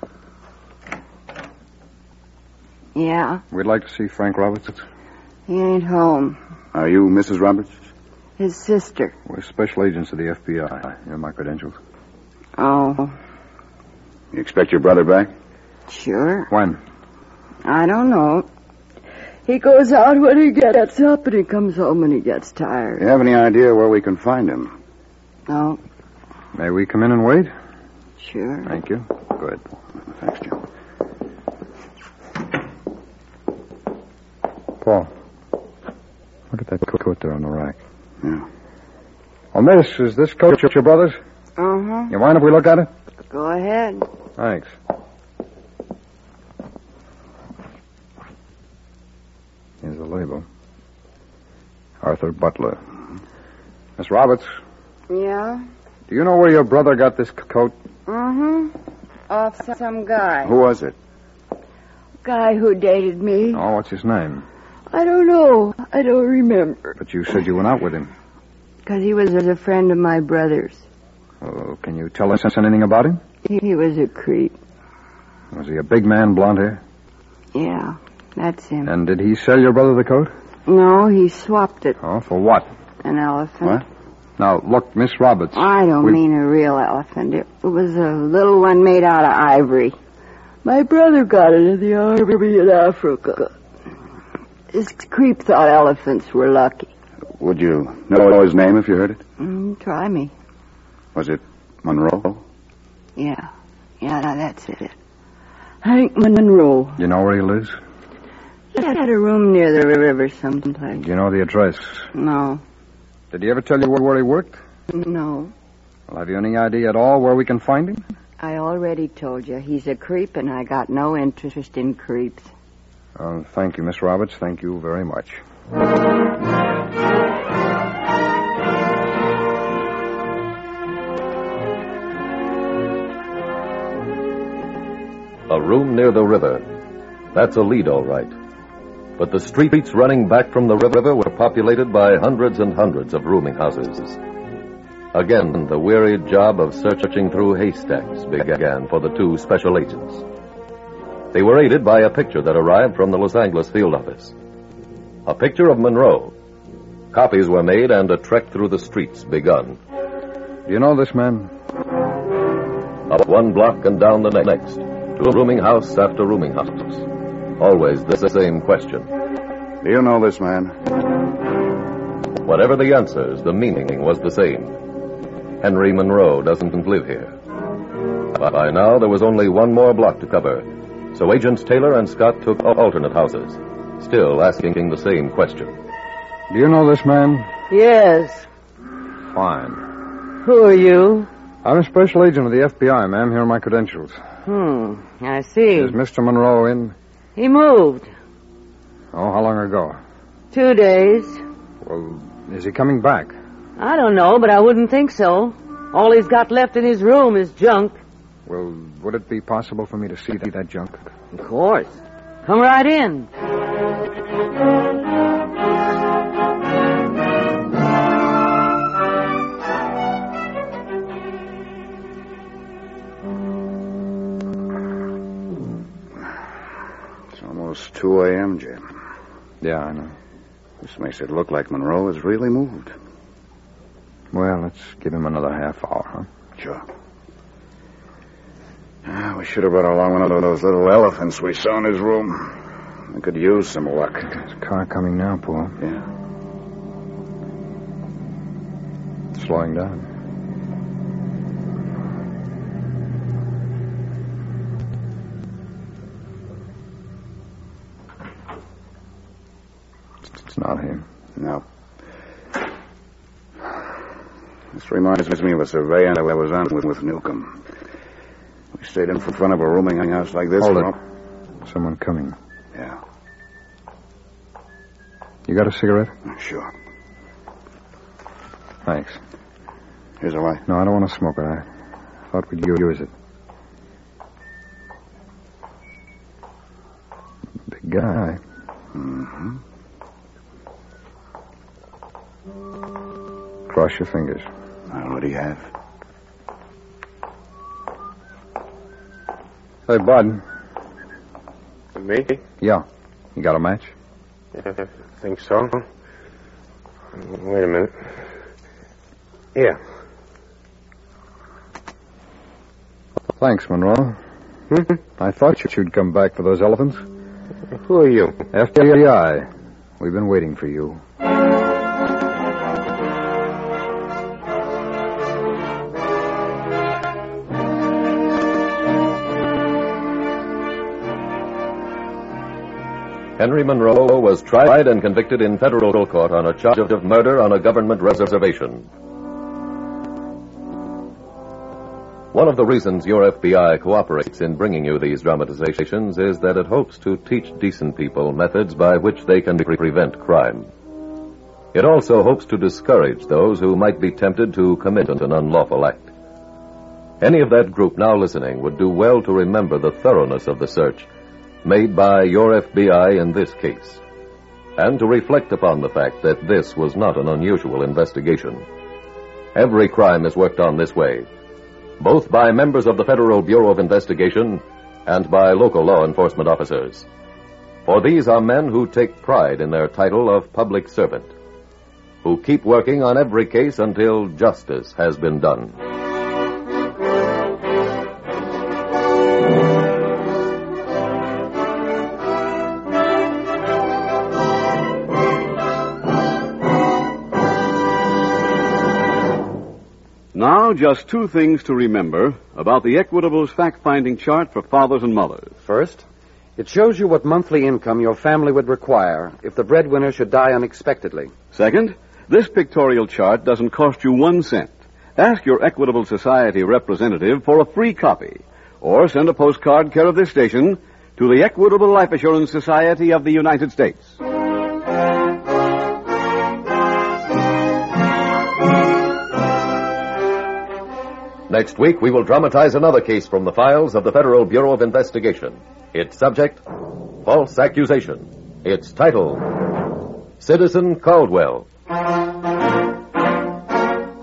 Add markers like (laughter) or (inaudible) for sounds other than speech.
Yeah, We'd like to see Frank Roberts. he ain't home. Are you Mrs. Roberts? His sister. We're special agents of the FBI. Here are my credentials. Oh, You expect your brother back? sure. When? I don't know. He goes out when he gets up and he comes home when he gets tired. You have any idea where we can find him? Oh, May we come in and wait? sure. Thank you. Good. Thanks, Jim. Paul, look at that co- coat there on the rack. Yeah. Oh, miss, is this coat your brother's? Uh huh. You mind if we look at it? Go ahead. Thanks. Here's the label. Arthur Butler. Miss Roberts, Yeah. do you know where your brother got this c- coat? Uh huh. Off so- some guy. Who was it? Guy who dated me. Oh, what's his name? I don't know. I don't remember. But you said you went out with him. Because he was a friend of my brother's. Oh, can you tell us anything about him? He, he was a creep. Was he a big man, blond hair? Yeah, that's him. And did he sell your brother the coat? No, he swapped it. Oh, for what? An elephant. What? Now, look, Miss Roberts. Ah. I don't we- mean a real elephant. It was a little one made out of ivory. My brother got it in the army in Africa. This creep thought elephants were lucky. Would you know his name if you heard it? Mm, try me. Was it Monroe? Yeah. Yeah, no, that's it. Hank Monroe. You know where he lives? He had a room near the river someplace. Do you know the address? No. Did he ever tell you where where he worked? No. Well, have you any idea at all where we can find him? I already told you he's a creep, and I got no interest in creeps. Oh, thank you, Miss Roberts. Thank you very much. A room near the river. That's a lead, all right. But the streets running back from the river were populated by hundreds and hundreds of rooming houses. Again, the weary job of searching through haystacks began for the two special agents. They were aided by a picture that arrived from the Los Angeles field office. A picture of Monroe. Copies were made and a trek through the streets begun. Do you know this man? Up one block and down the ne- next. Rooming house after rooming house. Always the same question. Do you know this man? Whatever the answers, the meaning was the same. Henry Monroe doesn't live here. But by now, there was only one more block to cover, so agents Taylor and Scott took al- alternate houses, still asking the same question. Do you know this man? Yes. Fine. Who are you? I'm a special agent of the FBI, ma'am. Here are my credentials. Hmm. I see. Is Mr. Monroe in? He moved. Oh, how long ago? Two days. Well, is he coming back? I don't know, but I wouldn't think so. All he's got left in his room is junk. Well, would it be possible for me to see that junk? Of course. Come right in. It's almost 2 a.m., Jim. Yeah, I know. This makes it look like Monroe has really moved. Well, let's give him another half hour, Sure. Ah, we should have brought along one of those little elephants we saw in his room. I could use some luck. huh? Car coming now, Paul. Yeah. It's slowing down. It's not him. No. This reminds me of a survey I was on with, with Newcomb. We stayed in front of a rooming house like this. Hold for it. Someone coming. Yeah. You got a cigarette? al- Sure. Thanks. Here's a light. No, I don't want to smoke it. I thought we'd use it. Big guy. Mm-hmm. Cross your fingers. I already have. Hey, Bud. Me? (laughs) Yeah. You got a match? I think so. Wait a minute. Here. Thanks, (laughs) Monroe. I thought you'd come back for those elephants. Who are you? FBI. We've been waiting for you. Henry Monroe was tried and convicted in federal court on a charge of murder on a government reservation. One of the reasons your FBI cooperates in bringing you these dramatizations is that it hopes to teach decent people methods by which they can pre- prevent crime. It also hopes to discourage those who might be tempted to commit an unlawful act. Any of that group now listening would do well to remember the thoroughness of the search made by your FBI in this case, and to reflect upon the fact that this was not an unusual investigation. Every crime is worked on this way, both by members of the Federal Bureau of Investigation and by local law enforcement officers. For these are men who take pride in their title of public servant, who keep working on every case until justice has been done. Now, just two things to remember about the Equitable's fact finding chart for fathers and mothers. First, it shows you what monthly income your family would require if the breadwinner should die unexpectedly. Second, this pictorial chart doesn't cost you one cent. Ask your Equitable Society representative for a free copy, or send a postcard care of this station to the Equitable Life Assurance Society of the United States. Next week, we will dramatize another case from the files of the Federal Bureau of Investigation. Its subject, false accusation. Its title, Citizen Caldwell.